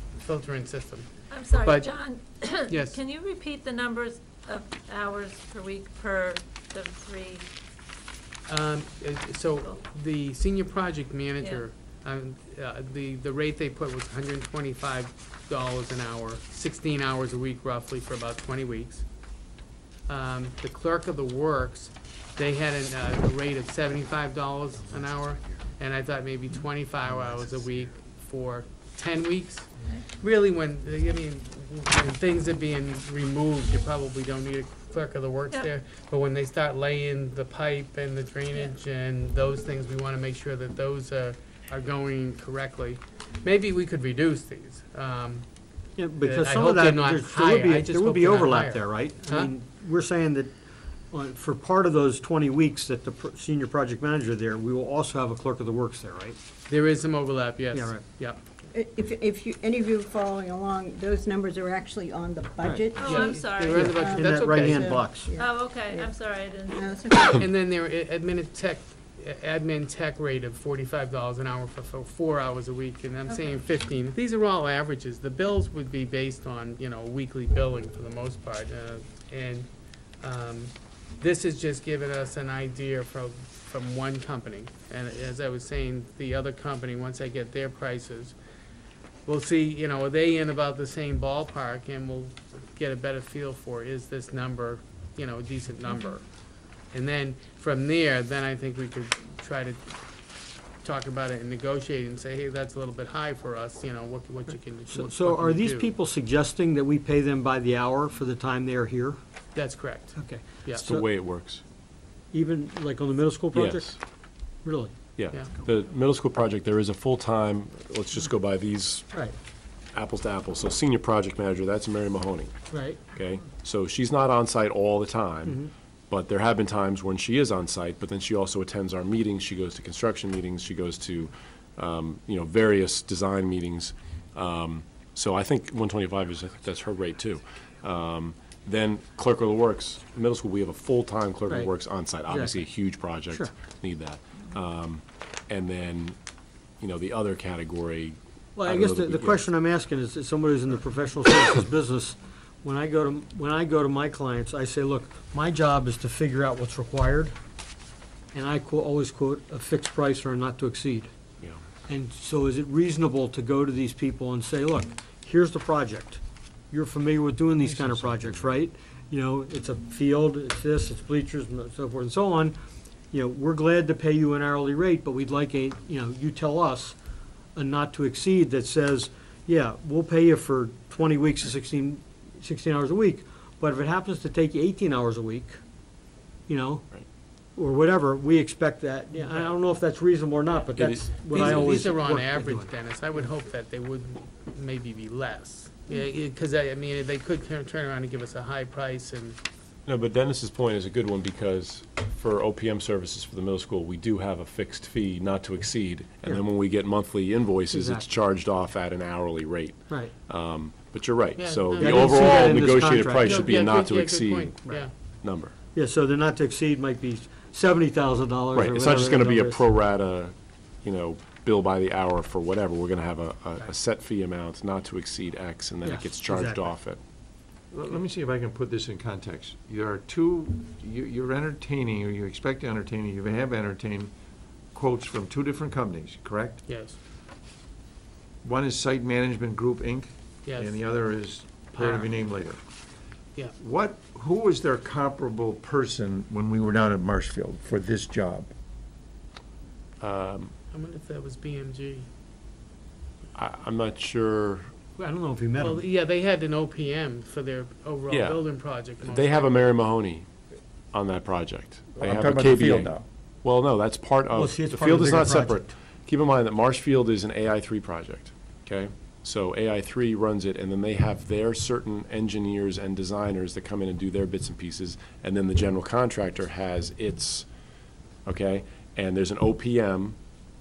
filtering system. I'm But- sorry, John. Yes. Can you repeat the numbers of hours per week per the three? Um, uh, So the senior project manager, um, uh, the, the rate they put was hundred and twenty-five dollars an hour, sixteen hours a week roughly for about twenty weeks. Um, The clerk of the works, they had an, uh, a rate of seventy-five dollars an hour, and I thought maybe twenty-five hours a week for ten weeks. Really, when, I mean, when things are being removed, you probably don't need a clerk of the works Yep. there. But when they start laying the pipe and the drainage and those things, we wanna make sure that those are, are going correctly. Maybe we could reduce these. Um, Yeah, because Uh, I some hope of they're that, not there's- there higher. would I be, just there hope would be they're not overlap higher. there, right? Huh? I mean, we're saying that uh, for part of those 20 weeks that the pr- senior project manager there, we will also have a clerk of the works there, right? there is some overlap, yes. Yeah, right. Yep. If, if you, any of you following along, those numbers are actually on the budget. Oh, Yeah. I'm sorry. There is a bunch- Yeah. In that's that okay. right-hand box. Yeah. Oh, okay, I'm sorry, I didn't. No, it's okay. And then there, i- admin tech, admin tech rate of forty-five dollars an hour for, for four hours a week, and I'm saying fifteen. These are all averages. The bills would be based on, you know, weekly billing for the most part. uh, And, um, this is just giving us an idea from, from one company. And as I was saying, the other company, once I get their prices, we'll see, you know, are they in about the same ballpark? And we'll get a better feel for, is this number, you know, a decent number? And then, from there, then I think we could try to talk about it and negotiate and say, hey, that's a little bit high for us, you know, what, what you can. So- what So you are can these do. people suggesting that we pay them by the hour for the time they are here? That's correct, Okay. yeah. It's the way it works. Even like on the middle school project? Yes, Really? yeah. Yeah. The middle school project, there is a full-time, let's just go by these Right, apples to apples. So senior project manager, that's Mary Mahoney, right. okay? So she's not on site all the Mm-hmm. time, but there have been times when she is on site, but then she also attends our meetings. She goes to construction meetings, she goes to, um, you know, various design meetings. Um, So I think 125 is, I think that's her rate too. Um, Then clerk of the works, middle school, we have a full-time clerk of the Right. works on site. Obviously, a huge project, Sure. need that. Um, And then, you know, the other category. Well, I don't guess know that the, we- the yeah. question I'm asking is, is somebody who's in the professional services business, when I go to, when I go to my clients, I say, look, my job is to figure out what's required, and I qu- always quote a fixed price or a not to exceed. Yeah. And so is it reasonable to go to these people and say, look, here's the project? You're familiar with doing these kind of projects, right? You know, it's a field, it's this, it's bleachers, and so forth and so on. You know, we're glad to pay you an hourly rate, but we'd like a, you know, you tell us a not to exceed that says, yeah, we'll pay you for twenty weeks to 16 16 hours a week, but if it happens to take you eighteen hours a week, you know, Right. or whatever, we expect that. Yeah, I don't know if that's reasonable or not, but It that's is- what These I are, always. these are on work at average, doing. Dennis, I would hope that they would maybe be less. Yeah, yeah, cause I, I mean, they could turn, turn around and give us a high price and, No, but Dennis's point is a good one, because for OPM services for the middle school, we do have a fixed fee not to exceed, and then when we get monthly invoices, it's Exactly. charged off at an hourly rate. Right. Um, But you're right, Yeah, so no, the I didn't see that overall in this negotiated contract. price Yeah, should be yeah, a not good- to yeah, good exceed point, Yeah, number. Yeah, so the not to exceed might be seventy thousand dollars Right, it's not just gonna be a pro rata, you know, bill by the hour for whatever, we're gonna have a, a, a set fee amount not to exceed X, and then it Yes, gets charged exactly. off at Well, Let me see if I can put this in context. There are two, you- you're entertaining, or you expect to entertain, or you have entertained quotes from two different companies, correct? yes, One is Site Management Group, Inc., and the yes, Uh, other is, part of your name later. yeah. What, who was their comparable person when we were down at Marshfield for this job? I wonder if that was BMG. I, I'm not sure, I don't know if you met Well, him. yeah, they had an OPM for their overall Yeah. building project. they have a Mary Mahoney on that project. They I'm have talking a about the field KVA. now. Well, no, that's part Well, of, see, it's the part of field the is bigger not separate. project. Keep in mind that Marshfield is an AI3 project, okay? So AI3 runs it, and then they have their certain engineers and designers that come in and do their bits and pieces, and then the general contractor has its, okay? And there's an OPM,